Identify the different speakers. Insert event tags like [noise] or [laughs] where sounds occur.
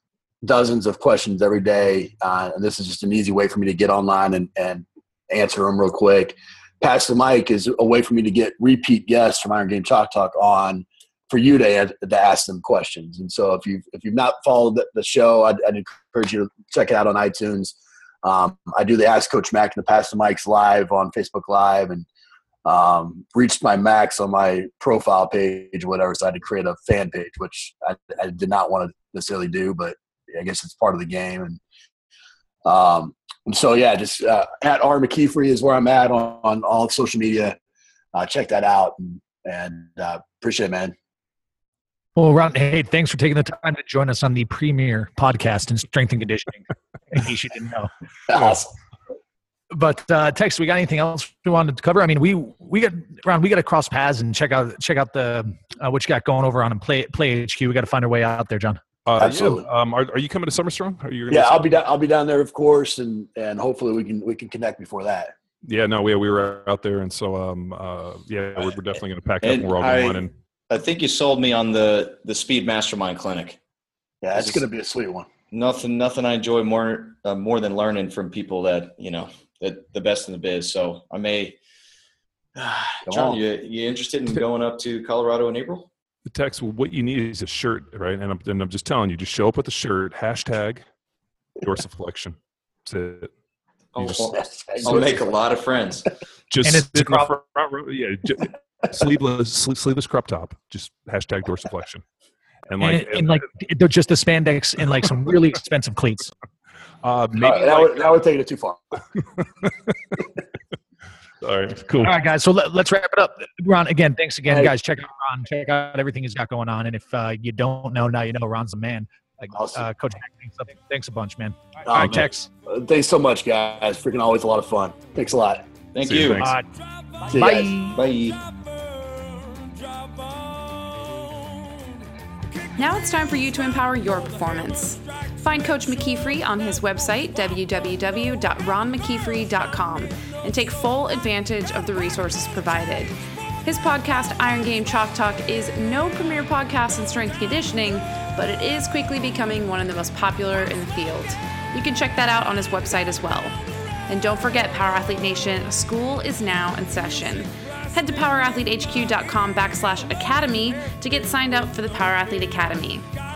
Speaker 1: dozens of questions every day, uh, and this is just an easy way for me to get online and and answer them real quick pass the mic is a way for me to get repeat guests from Iron Game Chalk Talk on for you to, to ask them questions. And so if you've if you've not followed the, the show, I'd, I'd encourage you to check it out on iTunes. Um, I do the Ask Coach Mac and the Pass the Mics live on Facebook Live, and um, reached my max on my profile page, whatever. So I had to create a fan page, which I, I did not want to necessarily do, but I guess it's part of the game. And um, so yeah, just uh, at R McKeefery is where I'm at on, on all social media. Uh, check that out and, and uh, appreciate it, man.
Speaker 2: Well, Ron, hey, thanks for taking the time to join us on the premier podcast in strength and conditioning. in case you didn't know. [laughs]
Speaker 1: Awesome.
Speaker 2: But uh, Tex, we got anything else we wanted to cover? I mean, we we got Ron, we got to cross paths and check out check out the uh, what you got going over on and PLAE PLAE HQ. We got to find our way out there, John.
Speaker 3: Uh,
Speaker 1: Absolutely.
Speaker 3: Yeah, um, are, are you coming to Summer Strong? Are you gonna
Speaker 1: Yeah, I'll be down. I'll be down there, of course, and and hopefully we can we can connect before that.
Speaker 3: Yeah, no, we, we were out there, and so um, uh, yeah, we're, we're definitely going to pack up
Speaker 4: And
Speaker 3: and we're all
Speaker 4: I-
Speaker 3: going. And
Speaker 4: I think you sold me on the the Speed Mastermind Clinic.
Speaker 1: Yeah, it's going to be a sweet one.
Speaker 4: Nothing, nothing I enjoy more uh, more than learning from people that you know that the best in the biz. So I may, [sighs] John,
Speaker 1: on.
Speaker 4: you you interested in [laughs] going up to Colorado in April?
Speaker 3: The text, well, what you need is a shirt, right? And I'm, and I'm just telling you, just show up with a shirt, hashtag dorsiflexion. [laughs] That's it.
Speaker 4: I'll,
Speaker 3: just-
Speaker 4: I'll- I'll make a lot of friends.
Speaker 3: Just
Speaker 2: And it's
Speaker 3: in the
Speaker 2: crop-
Speaker 3: front row. Yeah, ju- [laughs] sleeveless, sleeveless crop top. Just hashtag dorsiflexion. And like,
Speaker 2: and, and like they're just the spandex and like some really [laughs] expensive cleats.
Speaker 3: uh, maybe
Speaker 1: All right, now,
Speaker 3: like,
Speaker 1: we're, now we're taking it too far.
Speaker 3: All right, cool.
Speaker 2: All right, guys. So let, us wrap it up. Ron, again, thanks again,
Speaker 1: Hey.
Speaker 2: guys. Check out Ron. Check out everything he's got going on. And if uh, you don't know, now you know Ron's the man. Like,
Speaker 1: Awesome.
Speaker 2: uh, Coach, Mack, thanks, thanks a bunch, man.
Speaker 1: Oh,
Speaker 2: All right,
Speaker 1: man.
Speaker 2: Tex.
Speaker 1: Uh, Thanks so much, guys. Freaking always a lot of fun. Thanks a lot.
Speaker 4: Thank
Speaker 3: See you,
Speaker 4: you.
Speaker 3: thanks.
Speaker 2: Uh,
Speaker 1: See you guys.
Speaker 2: bye.
Speaker 4: Bye.
Speaker 5: Now it's time for you to empower your performance. Find Coach McKeefery on his website, www.ronmckeefery.com, and take full advantage of the resources provided. His podcast, Iron Game Chalk Talk, is no premier podcast in strength conditioning, but it is quickly becoming one of the most popular in the field. You can check that out on his website as well. And don't forget, Power Athlete Nation, school is now in session. Head to powerathletehq.com backslash academy to get signed up for the Power Athlete Academy.